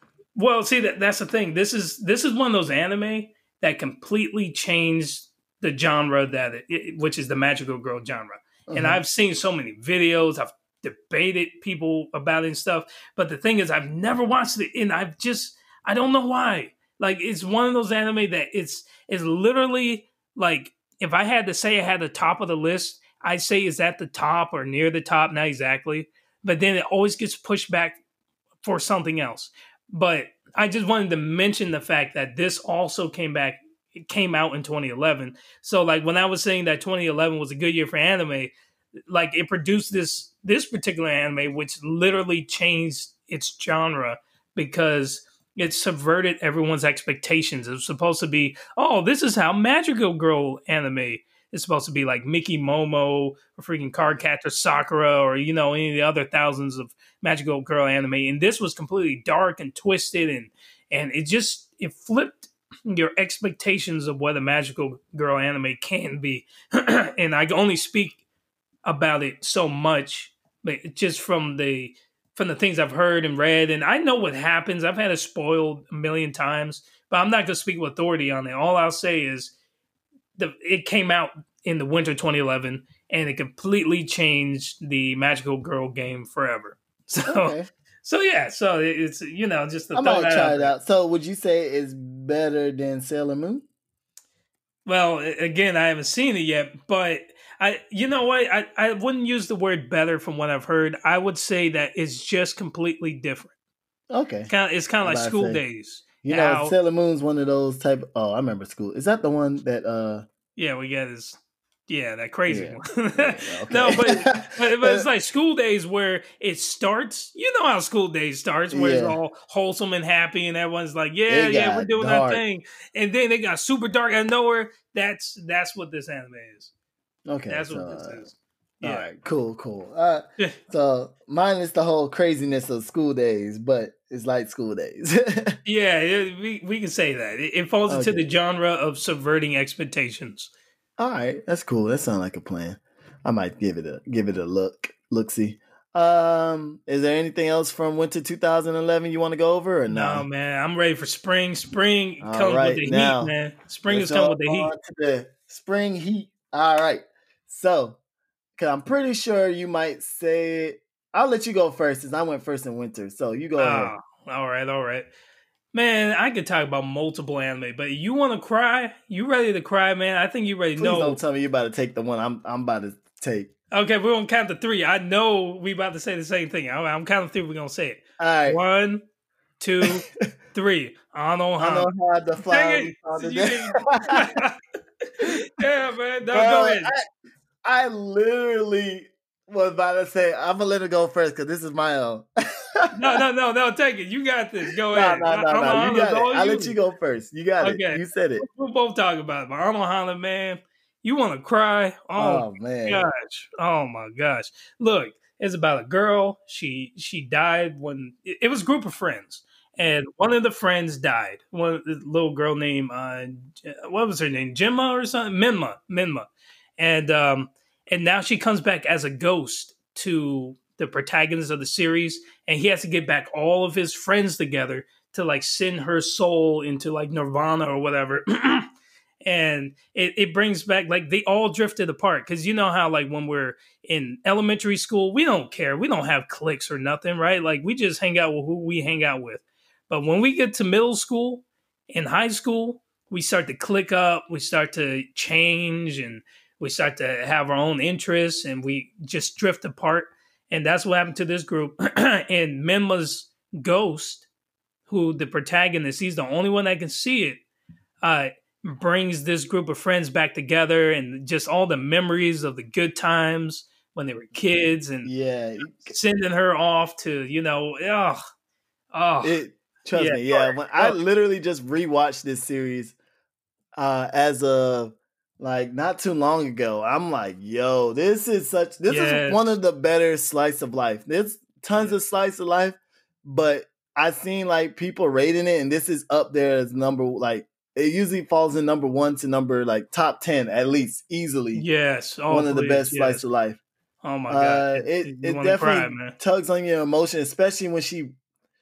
Well, see that that's the thing. This is this is one of those anime that completely changed the genre that it, which is the magical girl genre. And Uh-huh. I've seen so many videos. I've debated people about it and stuff. But the thing is, I've never watched it, and I've just I don't know why. Like it's one of those anime that it's it's literally like if I had to say I had the top of the list, I'd say is at the top or near the top, not exactly. But then it always gets pushed back for something else. But I just wanted to mention the fact that this also came back it came out in 2011. So like when I was saying that 2011 was a good year for anime, like it produced this this particular anime which literally changed its genre because it subverted everyone's expectations. It was supposed to be, oh, this is how magical girl anime is supposed to be like Minky Momo or freaking Cardcaptor Sakura or you know any of the other thousands of magical girl anime. And this was completely dark and twisted and and it just it flipped your expectations of what a magical girl anime can be. and I only speak about it so much, but just from the from the things I've heard and read, and I know what happens. I've had it spoiled a million times, but I'm not going to speak with authority on it. All I'll say is the it came out in the winter 2011, and it completely changed the magical girl game forever. So, Okay. so yeah, so it's you know just to I might try it out. So, would you say it's better than Sailor Moon? Well, again, I haven't seen it yet, but I, you know what, I, I wouldn't use the word better from what I've heard. I would say that it's just completely different. Okay. Kind of, it's kind of like school say. days. You know, Now- Sailor Moon's one of those type. Oh, I remember school. Is that the one that? uh Yeah, we got this. yeah, that crazy Yeah. one. yeah, No, but, but but it's like school days where it starts. You know how school days starts, where it's all wholesome and happy, and everyone's like, "Yeah, yeah, we're doing dark. our thing." And then they got super dark out of nowhere. That's that's what this anime is. Okay. That's so, what this uh, is. Yeah. right, cool, cool. Uh, so mine is the whole craziness of school days, but it's like school days. Yeah, it- we we can say that it, it falls into the genre of subverting expectations. All right, that's cool. That sounds like a plan. I might give it a give it a look. Look, see. Um, is there anything else from winter 2011 you want to go over or No, no? man, I'm ready for spring. Spring All comes right, with the now, heat, man. Spring is coming with the heat. the spring heat. All right. So, cause I'm pretty sure you might say it. I'll let you go first since I went first in winter. So you go ahead. Oh, all right, all right. Man, I could talk about multiple anime, but you want to cry? You ready to cry, man? I think you ready. Please No, don't tell me you're about to take the one I'm I'm about to take. okay, we're gonna count to three. I know we about to say the same thing. I'm, I'm counting three. We're gonna say it. All right. One, two, three. I don't know I how. know how the flower Dang it. found the You day. didn't- yeah, man. No, go ahead. I, I literally was about to say I'm gonna let it go first because this is my own. No, no, no, no. Take it. You got this. Go no, ahead. no, no, no. You got it. I'll let you go first. You got Okay. it. You said it. We'll both talk about it. But Anohana, man, you want to cry? Oh, Oh, man. gosh. Oh my gosh. Look, it's about a girl. She she died when it, it was a group of friends. And one of the friends died. One little girl named uh, what was her name? Gemma or something? Minma. Minma. And um and now she comes back as a ghost to the protagonist of the series, and he has to get back all of his friends together to like send her soul into like nirvana or whatever. and it, it brings back like they all drifted apart because you know how like when we're in elementary school we don't care. We don't have cliques or nothing right? Like we just hang out with who we hang out with. But when we get to middle school and high school we start to click up we start to change and we start to have our own interests and we just drift apart. And that's what happened to this group. And Minma's ghost who the protagonist he's the only one that can see it uh brings this group of friends back together and just all the memories of the good times when they were kids and yeah, sending her off to you know oh oh it trust Yeah, me yeah. When i literally just rewatched this series uh as a like not too long ago i'm like yo this is such this Yes. is one of the better slice of life there's tons of slice of life but i seen like people rating it and this is up there as number like it usually falls in number one to number like top 10 at least easily yes oh, one of the best yes. slice of life oh my uh, god it it definitely cry, tugs on your emotion, especially when she.